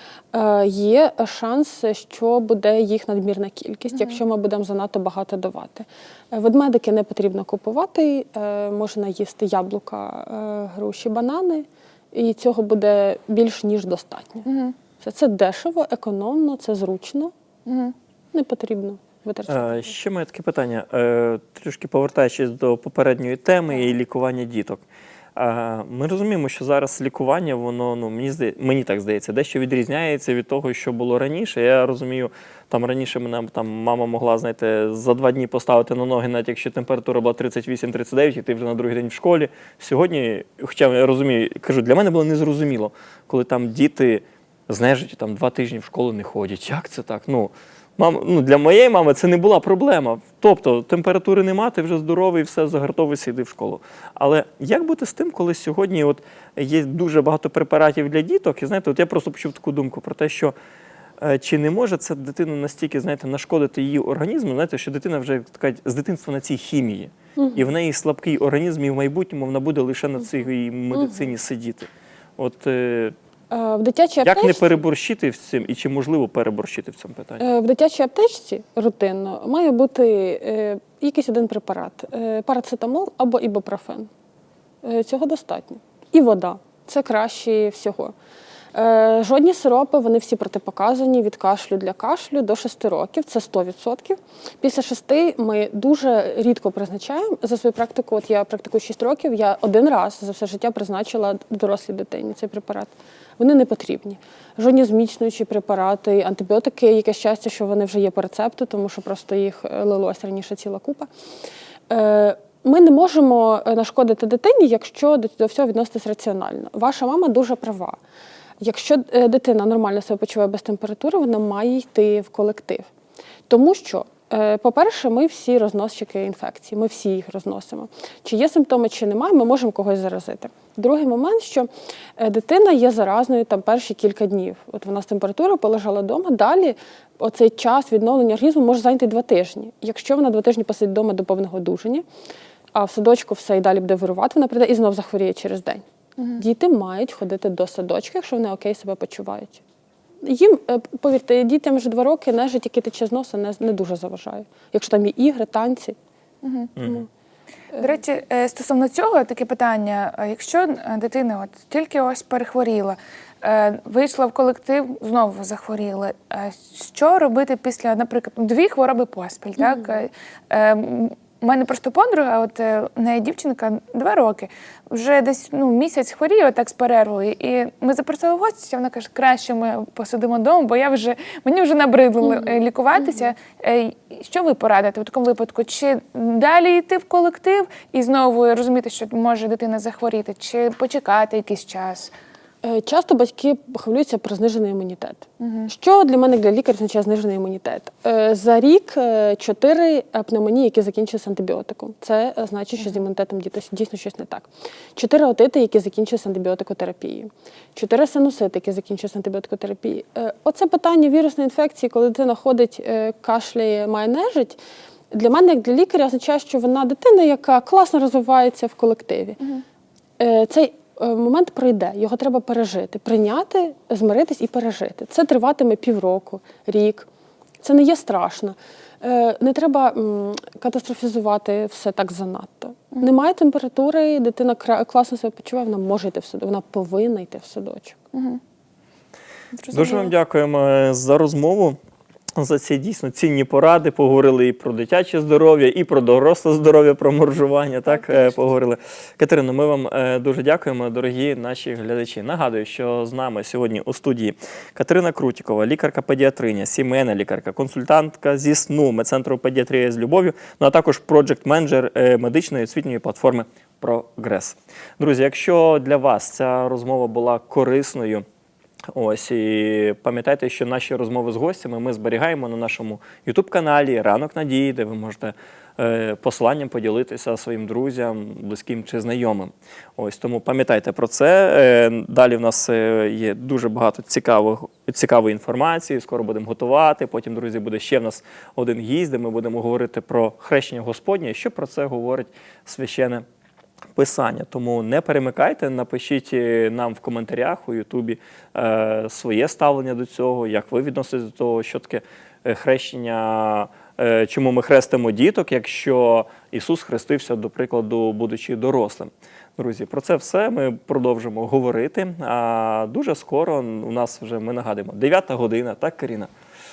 Е, Є шанс, що буде їх надмірна кількість, якщо ми будемо занадто багато давати. Ведмедики не потрібно купувати, можна їсти яблука, груші, банани, і цього буде більш ніж достатньо. Це, це дешево, економно, це зручно, не потрібно витрачати. Е, Ще моє таке питання. Е, Трішки повертаючись до попередньої теми і лікування діток. Е, Ми розуміємо, що зараз лікування, воно ну мені здає, мені так здається, дещо відрізняється від того, що було раніше. Я розумію, там раніше мене там мама могла, знаєте, за два дні поставити на ноги, навіть якщо температура була 38-39, і ти вже на другий день в школі. Сьогодні, хоча я розумію, кажу, для мене було незрозуміло, коли там діти з нежиттю там два тижні в школу не ходять. Як це так? Ну, мам, ну для моєї мами це не була проблема. Тобто температури нема, ти вже здоровий, все загартовуйся, йди в школу. Але як бути з тим, коли сьогодні от є дуже багато препаратів для діток, і знаєте, от я просто почув таку думку про те, що е, чи не може це дитину настільки, знаєте, нашкодити її організму, знаєте, що дитина вже така з дитинства на цій хімії, і в неї слабкий організм, і в майбутньому вона буде лише на цій медицині сидіти. От Е, В дитячій як не переборщити з цим, і чи можливо переборщити в цьому питанні? Е, В дитячій аптечці рутинно має бути е, якийсь один препарат: е, парацетамол або ібупрофен. Е, Цього достатньо. І вода це краще всього. Е, Жодні сиропи, вони всі протипоказані від кашлю для кашлю до 6 років, це 100%. Після 6 ми дуже рідко призначаємо. За свою практику, от я практикую 6 років, я один раз за все життя призначила дорослій дитині цей препарат. Вони не потрібні. Жодні зміцнюючі препарати, антибіотики, яке щастя, що вони вже є по рецепту, тому що просто їх е, лилось раніше ціла купа. Е, Ми не можемо нашкодити дитині, якщо до всього відноситись раціонально. Ваша мама дуже права. Якщо е, дитина нормально себе почуває без температури, вона має йти в колектив. Тому що, е, по-перше, ми всі розносчики інфекцій, ми всі їх розносимо. Чи є симптоми, чи немає, ми можемо когось заразити. Другий момент, що е, дитина є заразною там перші кілька днів. От вона з температурою полежала вдома. Далі оцей час відновлення організму може зайняти два тижні. Якщо вона два тижні посидить вдома до повного одужання, а в садочку все і далі буде вирувати, вона прийде і знов захворіє через день. Діти мають ходити до садочка, якщо вони окей себе почувають. Їм, е, повірте, дітям вже два роки нежить, яке тече з носа, не, не дуже заважає. Якщо там є ігри, танці. Ну, До речі, е, стосовно цього таке питання: якщо дитина от тільки ось перехворіла, вийшла в колектив, знову захворіла. Що робити після, наприклад, дві хвороби поспіль? Так у мене просто подруга, от е, в неї дівчинка два роки, вже десь ну, місяць хворіє так з перервою. І ми запросили в гості, вона каже, краще ми посидимо вдома, бо я вже мені вже набридло е, лікуватися. Е, Що ви порадите в такому випадку? Чи далі йти в колектив і знову розуміти, що може дитина захворіти, чи почекати якийсь час? Е, Часто батьки хвилюються про знижений імунітет. Що для мене для лікаря означає знижений імунітет? Е, За рік е, чотири пневмонії, які закінчилися антибіотиком. Це значить, що з імунітетом діти- дійсно щось не так. Чотири отити, які закінчилися антибіотикотерапією. Чотири синусити, які закінчилися антибіотикотерапією. Оце питання вірусної інфекції, коли дитина ходить, кашляє, має нежить. Для мене, як для лікаря, означає, що вона дитина, яка класно розвивається в колективі. Е, Цей е, момент пройде, його треба пережити, прийняти, змиритись і пережити. Це триватиме півроку, рік. Це не є страшно. Е, Не треба катастрофізувати все так занадто. Немає температури, дитина кра- класно себе почуває, вона може йти в садочок, вона повинна йти в садочок. Дуже вам дякуємо е, за розмову. За ці дійсно цінні поради. Поговорили і про дитяче здоров'я, і про доросле здоров'я, про моржування. Так, е, поговорили. Катерино, ми вам е, дуже дякуємо, дорогі наші глядачі. Нагадую, що з нами сьогодні у студії Катерина Крутікова, лікарка-педіатриня, сімейна лікарка, консультантка зі сну медцентру педіатрія з любов'ю, ну а також проджект-менеджер е, медичної освітньої платформи Прогрес. Друзі, якщо для вас ця розмова була корисною. Ось і пам'ятайте, що наші розмови з гостями ми зберігаємо на нашому Ютуб-каналі Ранок Надії, де ви можете е, посиланням поділитися своїм друзям, близьким чи знайомим. Ось тому пам'ятайте про це. Е, далі в нас е, є дуже багато цікавих, цікавої інформації. Скоро будемо готувати. Потім, друзі, буде ще в нас один гість, де ми будемо говорити про хрещення Господнє. Що про це говорить священе писання. Тому не перемикайте, напишіть е, нам в коментарях у Ютубі е, своє ставлення до цього, як ви відноситесь до того, що таке е, хрещення, е, чому ми хрестимо діток, якщо Ісус хрестився, до прикладу, будучи дорослим. Друзі, про це все ми продовжимо говорити. А дуже скоро у нас вже ми нагадуємо 9 година, так, Каріна?